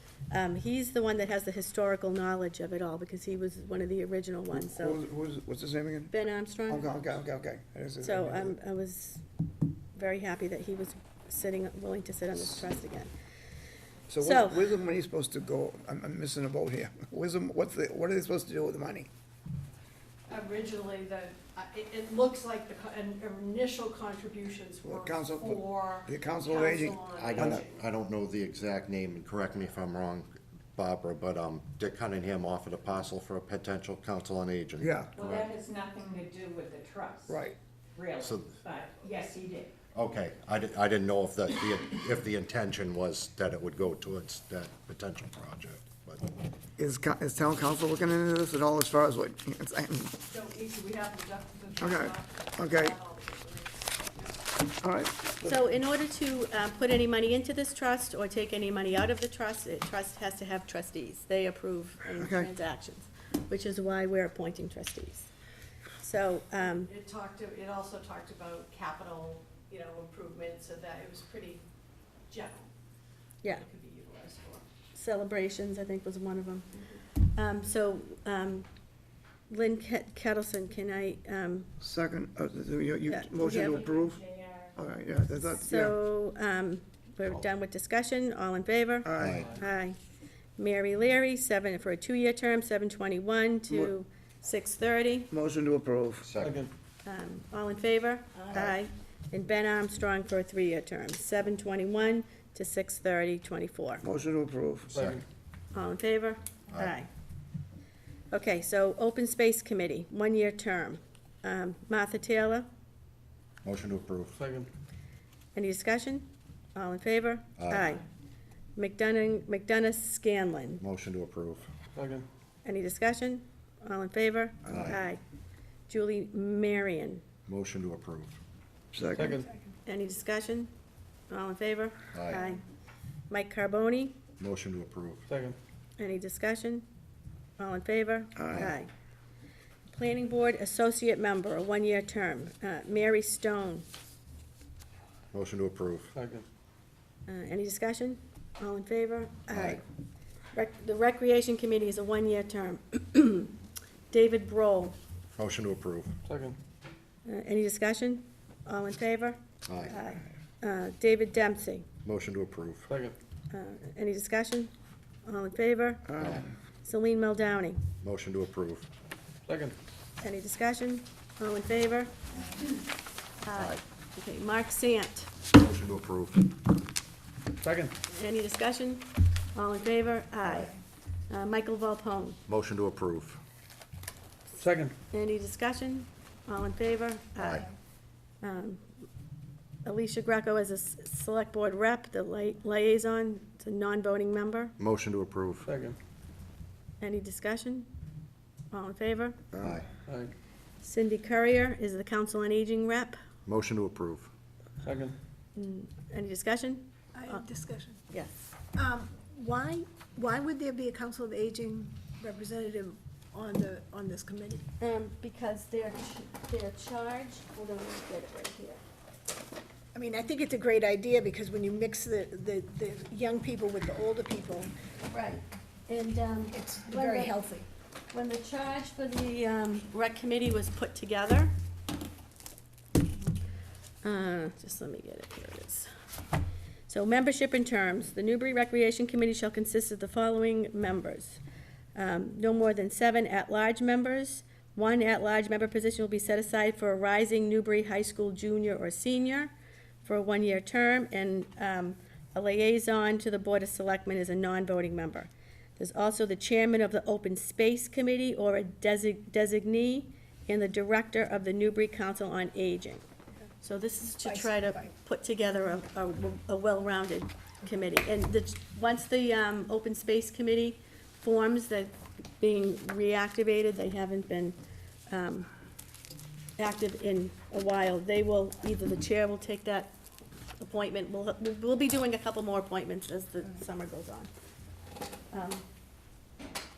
Um, He's the one that has the historical knowledge of it all, because he was one of the original ones, Who so. was- Oh, who was- what's his name again? Ben Armstrong? Okay, okay, okay, okay. That is his So name. um, I was very happy that he was sitting, willing to sit on this trust again. So so- where's, where's the money supposed to go? I'm, I'm missing a boat here. Where's the, what's the, what are they supposed to do with the money? Originally, the, uh, it, it looks like the co- an- initial contributions Well, were council- for. the council of aging, council on I I don't- don't, aging. I don't know the exact name, and correct me if I'm wrong, Barbara, but um, Dick Cunningham offered a parcel for a potential council on aging. Yeah, Well, that has nothing to do with the trust. right. Really, So- but, yes, he did. Okay, I didn't, I didn't know if that, the if the intention was that it would go towards that potential project, but Is, co- is town council looking into this at all as far as what? it's- So easy, we have the document. Okay, okay. All right, So in order to uh, put any money into this trust or take any money out of the trust, it trust has to have trustees. They approve any Okay. transactions, which is why we're appointing trustees. So, um, It talked, to- it also talked about capital, you know, improvements, so that it was pretty general. yeah, It could be utilized for. celebrations, I think, was one of them. Um, So um, Lynn Ket- Kettleson, can I, um, second, uh, you, you, Yeah, motion to yeah. approve? They are- All right, yeah, that's, that's- yeah. Uh, so um, we're done with discussion, all in favor? All right, Aye. Mary Leary, seven, for a two-year term, seven twenty-one to six thirty. motion to approve. second, Um, all in favor? Aye. And Ben Armstrong for a three-year term, seven twenty-one to six thirty, twenty-four. Motion to approve. second, All in favor? Aye. Okay, so Open Space Committee, one-year term. Um, Martha Taylor, motion to approve. Second, any discussion? All in favor? Aye. McDonough, McDonough Scanlon, Motion to approve. second, Any discussion? All in favor? Aye. Julie Marion, Motion to approve. Second, second, any discussion? All in favor? Aye. Mike Carboni, Motion to approve. second, any discussion? All in favor? Aye. Planning Board Associate Member, a one-year term, uh, Mary Stone, Motion to approve. second, uh, any discussion? All in favor? Aye. Rec- The Recreation Committee is a one-year term, David Broll, Motion to approve. second, uh, any discussion? All in favor? Aye. Uh, David Dempsey, Motion to approve. second, Uh, Any discussion? All in favor? Aye. Celine Meldowney. Motion to approve. second, Any discussion? All in favor? Aye. Okay, Mark Sant. Motion to approve. second, Any discussion? All in favor? Aye. Uh, Michael Volpone. Motion to approve. second, Any discussion? All in favor? Aye. Um, Alicia Greco as a s- Select Board Rep, the li- liaison, it's a non-voting member. Motion to approve. second, Any discussion? All in favor? Aye. aye, Cindy Courier is the Council on Aging Rep. Motion to approve. second, Any discussion? I have Uh, discussion. Yes. Um, Why, why would there be a Council of Aging representative on the, on this committee? Um, because they're, ch- they're charged, hold on, let me get it right here. I mean, I think it's a great idea, because when you mix the, the, the young people with the older people, Right. And, um. it's when very the- healthy. When the charge for the, um, rec committee was put together, uh, just let me get it, here it is. So membership and terms, the Newbury Recreation Committee shall consist of the following members. Um, no more than seven at-large members. One at-large member position will be set aside for a rising Newbury High School junior or senior for a one-year term, and, um, a liaison to the Board of Selectmen is a non-voting member. There's also the chairman of the Open Space Committee or a desi- designee, and the director of the Newbury Council on Aging. So this is to Vice- try to vice. put together a, a, a well-rounded committee. And the, once the, um, open space committee forms that being reactivated, they haven't been, um, active in a while, they will, either the chair will take that appointment, we'll, we'll be doing a couple more appointments as the summer goes on. Um,